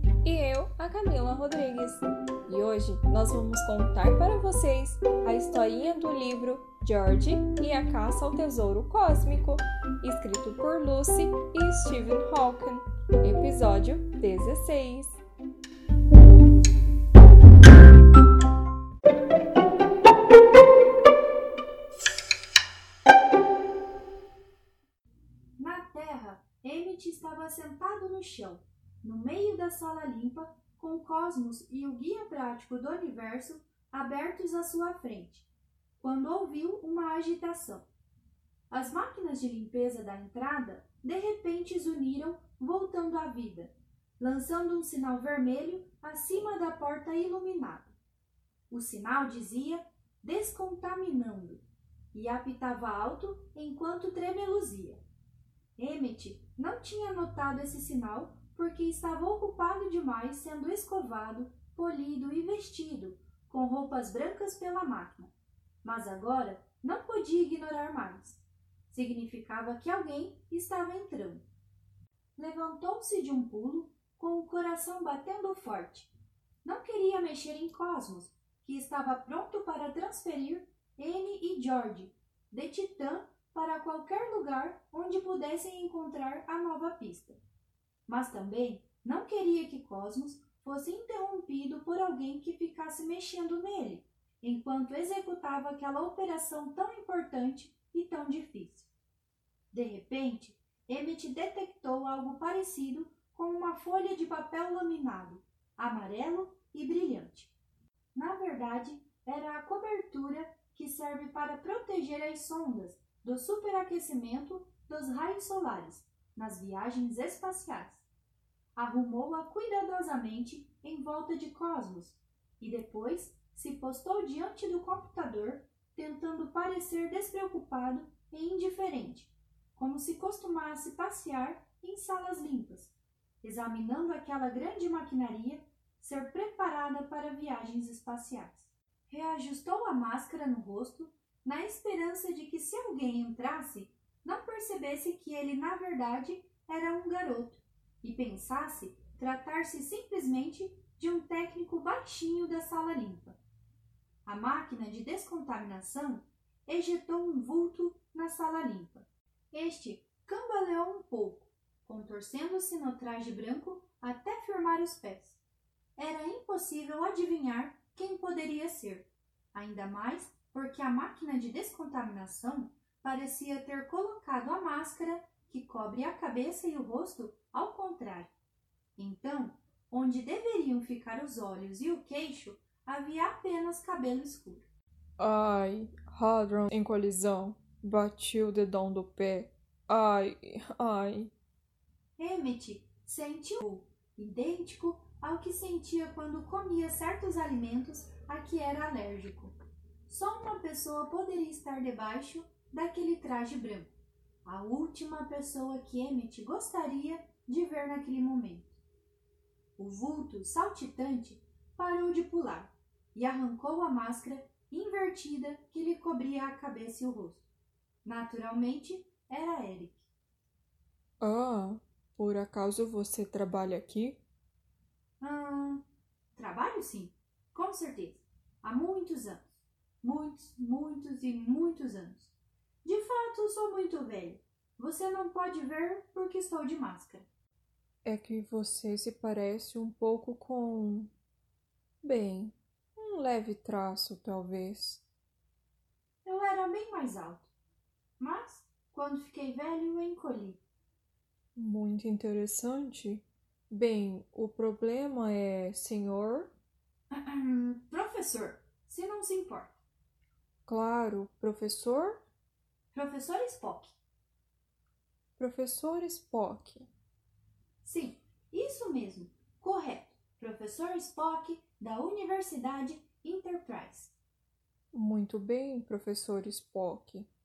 Tesouro Cósmico, escrito por Lucy e Stephen Hawking, episódio 16. Na Terra, Emmett estava sentado no chão, no meio da sala limpa, com o cosmos e o guia prático do universo abertos à sua frente, quando ouviu uma agitação. As máquinas de limpeza da entrada de repente zuniram, voltando à vida, lançando um sinal vermelho acima da porta iluminada. O sinal dizia descontaminando e apitava alto enquanto tremeluzia. Emmett não tinha notado esse sinal porque estava ocupado demais sendo escovado, polido e vestido com roupas brancas pela máquina. Mas agora não podia ignorar mais. Significava que alguém estava entrando. Levantou-se de um pulo, com o coração batendo forte. Não queria mexer em Cosmos, que estava pronto para transferir Anne e George de Titã para qualquer lugar onde pudessem encontrar a nova pista. Mas também não queria que Cosmos fosse interrompido por alguém que ficasse mexendo nele, enquanto executava aquela operação tão importante e tão difícil. De repente, Emmett detectou algo parecido com uma folha de papel laminado, amarelo e brilhante. Na verdade, era a cobertura que serve para proteger as sondas do superaquecimento dos raios solares nas viagens espaciais. Arrumou-a cuidadosamente em volta de Cosmos e depois se postou diante do computador, tentando parecer despreocupado e indiferente, como se costumasse passear em salas limpas, examinando aquela grande maquinaria ser preparada para viagens espaciais. Reajustou a máscara no rosto, na esperança de que se alguém entrasse, não percebesse que ele na verdade era um garoto e pensasse tratar-se simplesmente de um técnico baixinho da sala limpa. A máquina de descontaminação ejetou um vulto na sala limpa. Este cambaleou um pouco, contorcendo-se no traje branco até firmar os pés. Era impossível adivinhar quem poderia ser, ainda mais porque a máquina de descontaminação parecia ter colocado a máscara que cobre a cabeça e o rosto ao contrário. Então, onde deveriam ficar os olhos e o queixo, havia apenas cabelo escuro. Ai, Hadron em colisão. Bati o dedão do pé. Ai, ai. Emmett sentiu idêntico ao que sentia quando comia certos alimentos a que era alérgico. Só uma pessoa poderia estar debaixo daquele traje branco. A última pessoa que Emmett gostaria de ver naquele momento. O vulto saltitante parou de pular e arrancou a máscara invertida que lhe cobria a cabeça e o rosto. Naturalmente, era Eric. Ah, por acaso você trabalha aqui? Ah, trabalho sim, com certeza. Há muitos anos. Muitos, muitos e muitos anos. De fato, sou muito velho. Você não pode ver porque estou de máscara. É que você se parece um pouco com. Bem, um leve traço, talvez. Eu era bem mais alto. Mas, quando fiquei velho, encolhi. Muito interessante. Bem, o problema é, senhor? Professor, se não se importa. Claro, professor? Professor Spock. Professor Spock. Sim, isso mesmo. Correto. Professor Spock da Universidade Enterprise. Muito bem, professor Spock.